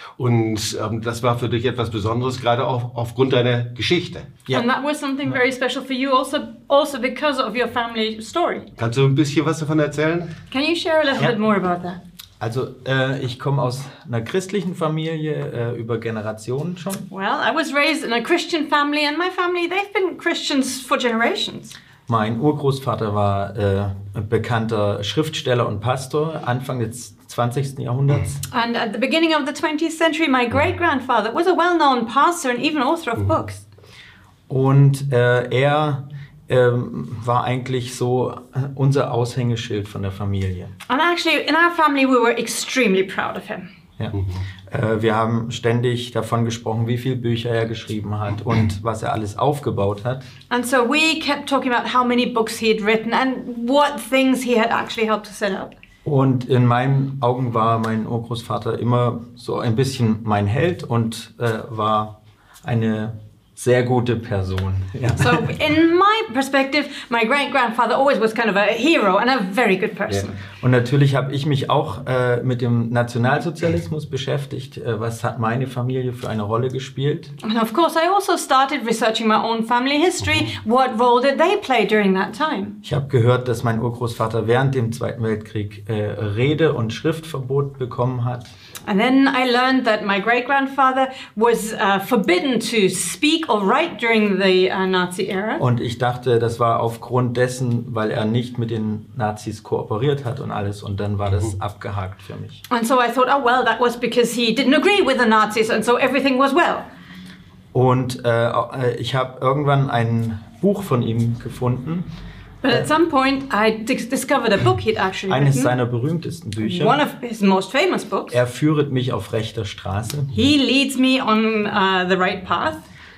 Und ähm, das war für dich etwas Besonderes, gerade auch aufgrund deiner Geschichte. Ja. and that was something very special for you, also also because of your family story. Kannst du ein bisschen was davon erzählen? Can you share a little Yeah. bit more about that? Also äh, ich komme aus einer christlichen Familie äh, über Generationen schon. Well, I was raised in a Christian family, and my family they've been Christians for generations. Mein Urgroßvater war äh, ein bekannter Schriftsteller und Pastor Anfang des 20. Jahrhunderts. And at the beginning of the 20th century, my great grandfather was a well-known pastor and even author of books. Und äh, er ähm, war eigentlich so äh, unser Aushängeschild von der Familie. And actually, in our family, we were extremely proud of him. Ja. Äh, wir haben ständig davon gesprochen, wie viele Bücher er geschrieben hat und was er alles aufgebaut hat. And so we kept talking about how many books he had written and what things he had actually helped to set up. Und in meinen Augen war mein Urgroßvater immer so ein bisschen mein Held und äh, war eine sehr gute Person. Ja. So, in my perspective, my great grandfather always was kind of a hero and a very good person. Und natürlich habe ich mich auch äh, mit dem Nationalsozialismus beschäftigt. Äh, was hat meine Familie für eine Rolle gespielt? And of course, I also started researching my own family history. What role did they play during that time? Ich habe gehört, dass mein Urgroßvater während dem Zweiten Weltkrieg äh, Rede- und Schriftverbot bekommen hat. And then I learned that my great grandfather was uh, forbidden to speak or write during the uh, Nazi era. Und ich dachte, das war aufgrund dessen, weil er nicht mit den Nazis kooperiert hat und alles. Und dann war das abgehakt für mich. And so I thought, oh, well, that was because he didn't agree with the Nazis, and so everything was well. Und äh, äh, ich habe irgendwann ein Buch von ihm gefunden, But at some point, I dis- discovered a book he'd actually eines written, seiner berühmtesten Mhm. one Bücher. of his most famous books. Er führet mich auf rechter Straße. He leads me on uh, the right path.